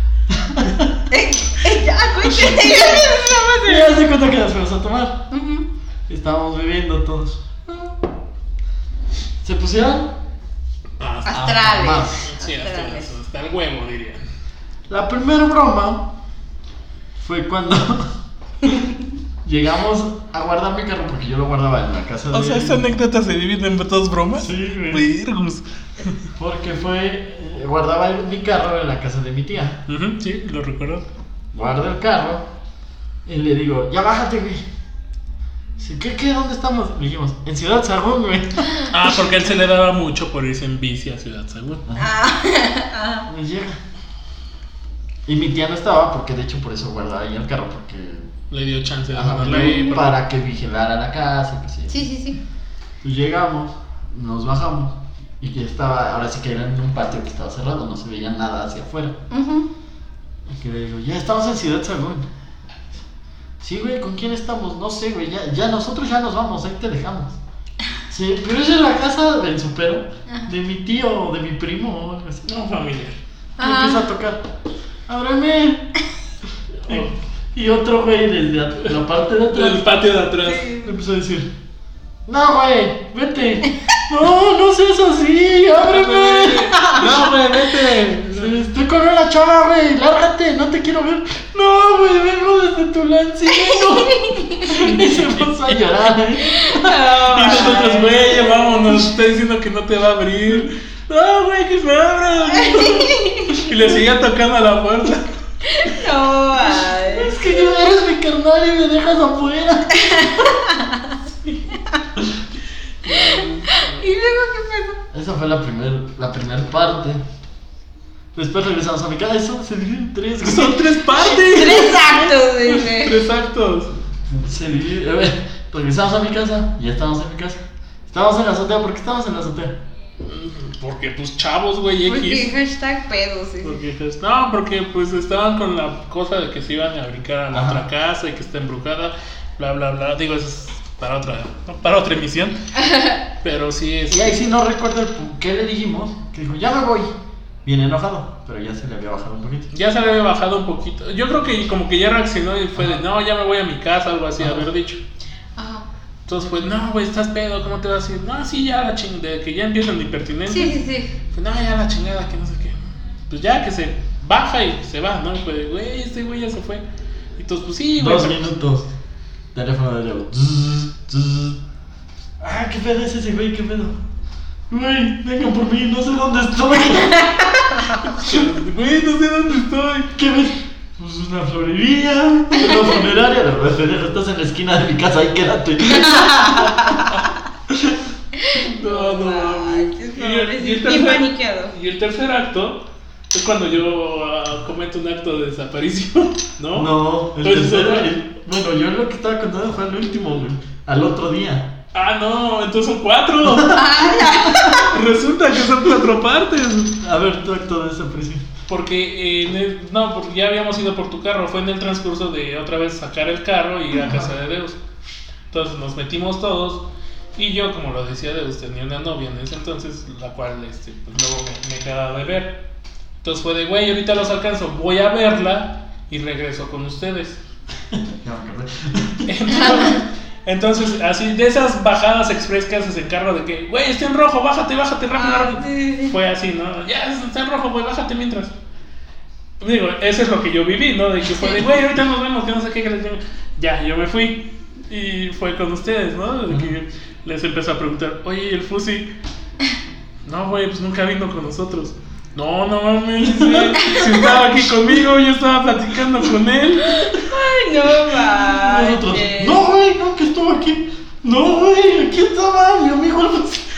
Eh, eh, ya, cuéntame. ya Y nos ya se cuenta que nos fuimos a tomar. vamos a- Ujú. Estábamos bebiendo todos. Se pusieron Ah, sí, Astrales. más. sí, hasta, Astrales. hasta el huevo, diría. La primera broma fue cuando llegamos a guardar mi carro porque yo lo guardaba en la casa de anécdota se divide en dos bromas. Sí, güey. Virgus. Porque fue eh, guardaba el- mi carro en la casa de mi tía. Ujú, sí, lo recuerdo. Guardo el carro y le digo, "Ya bájate, güey." Dice, ¿Qué, qué? ¿Dónde estamos? Le dijimos, en Ciudad Sagún, güey. Ah, porque a él se le daba mucho por irse en bici a Ciudad Según. Ah, ah. Y llega. Y mi tía no estaba porque de hecho por eso guardaba ahí el carro porque Le dio chance de Ajá, ganarle ahí. pero- para que vigilara la casa, que sí. Sí, sí, sí. Pues llegamos, nos bajamos y que estaba, ahora sí que era en un patio que estaba cerrado, no se veía nada hacia afuera. Ujú. Y que le digo, ya estamos en Ciudad Sagún. Sí, güey, ¿con quién estamos? No sé, güey, ya, ya nosotros ya nos vamos, ahí te dejamos. Sí, pero es en la casa del supero, Ajá. de mi tío, de mi primo o algo así. No, familiar. Y Ah. empieza a tocar. ¡Ábreme! y, y otro güey desde at- la parte de atrás. El patio de atrás. Le empezó a decir: No, güey, vete. No, no seas así, ábreme. No, güey, vete. Sí, Estoy con una chava, güey, lárgate, no te quiero ver. No, güey, vengo desde tu Y se puso a llorar. ¿eh? Y nosotros, güey, ya vámonos. Está diciendo que no te va a abrir. No, güey, que me abras. Y le seguía tocando a la puerta. No, ay. Es que yo eres mi carnal y me dejas afuera. ¿Y luego qué pasó? Esa fue la primera la primer parte. Después regresamos a mi casa. Eso se divide en tres. güey. Son tres partes. Tres actos, dice. Tres actos. Se divide. A ver, regresamos a mi casa. Ya estábamos en mi casa. Estábamos en la azotea. ¿Por qué estábamos en la azotea? Porque, pues, chavos, güey, Porque X. hashtag pedos, sí, sí. Porque dices, no, porque pues estaban con la cosa de que se iban a brincar a la Ajá. otra casa y que está embrujada, bla, bla, bla. Digo, eso es para otra, ¿no? para otra emisión. Pero sí es. Y ahí sí no recuerdo el pu- qué le dijimos. Que dijo, ya me voy. Bien enojado. Pero ya se le había bajado un poquito. Ya se le había bajado un poquito. Yo creo que como que ya reaccionó y fue de, no, ya me voy a mi casa, algo así, Ajá. haber dicho. Ajá. Entonces fue, no, güey, estás pedo, ¿cómo te vas a ir? No, sí, ya la chingada, que ya empiezan de impertinente. Sí, sí, sí. Fue, no, ya la chingada, que no sé qué. Pues ya que se baja y se va, ¿no? Fue, de, güey, este güey ya se fue. Y todos, pues sí, güey. Dos pero- minutos. Teléfono de Leo. Zzz, zzz. Ah, qué pedo es ese güey, qué pedo. Güey, venga por mí, no sé dónde estoy. Güey, no sé dónde estoy. ¿Qué ves? Pues una florería, una funeraria. La verdad, estás en la esquina de mi casa, ahí quédate. No, no, Ay, mames. qué Y el- y el pobrecito. Qué tercer- paniqueado. Y el tercer acto es cuando yo ah, cometo un acto de desaparición, ¿no? No, el Entonces, tercero. otra- el- Bueno, yo lo que estaba contando fue el último, güey. Al otro día. Ah, no, entonces son cuatro. Resulta que son cuatro partes. A ver, tú acto de desaparición. Porque, eh, en el- no, porque ya habíamos ido por tu carro. Fue en el transcurso de otra vez sacar el carro y ir a Ajá. casa de Deus. Entonces nos metimos todos. Y yo, como lo decía Deus, tenía una novia en ese entonces, la cual este, pues, luego me, me quedaba de ver. Entonces fue de, güey, ahorita los alcanzo, voy a verla y regreso con ustedes. Ya me acordé. Entonces, entonces, así de esas bajadas express que haces en carro de que, güey, está en rojo, bájate, bájate rápido. Ah, rápido". sí, sí, sí. Fue así, ¿no? Ya está en rojo, güey, bájate mientras. Digo, eso es lo que yo viví, ¿no? De que fue de, güey, ahorita nos vemos, que no sé qué, que les digo". Ya, yo me fui. Y fue con ustedes, ¿no? De que les empezó a preguntar, oye, ¿y el Fusi? No, güey, pues nunca vino con nosotros. No, no mames, dice, si estaba aquí conmigo, yo estaba platicando con él. Ay, no Nosotros, manches. No, güey, no, que estuvo aquí. No, güey, aquí estaba mi amigo Alfonso.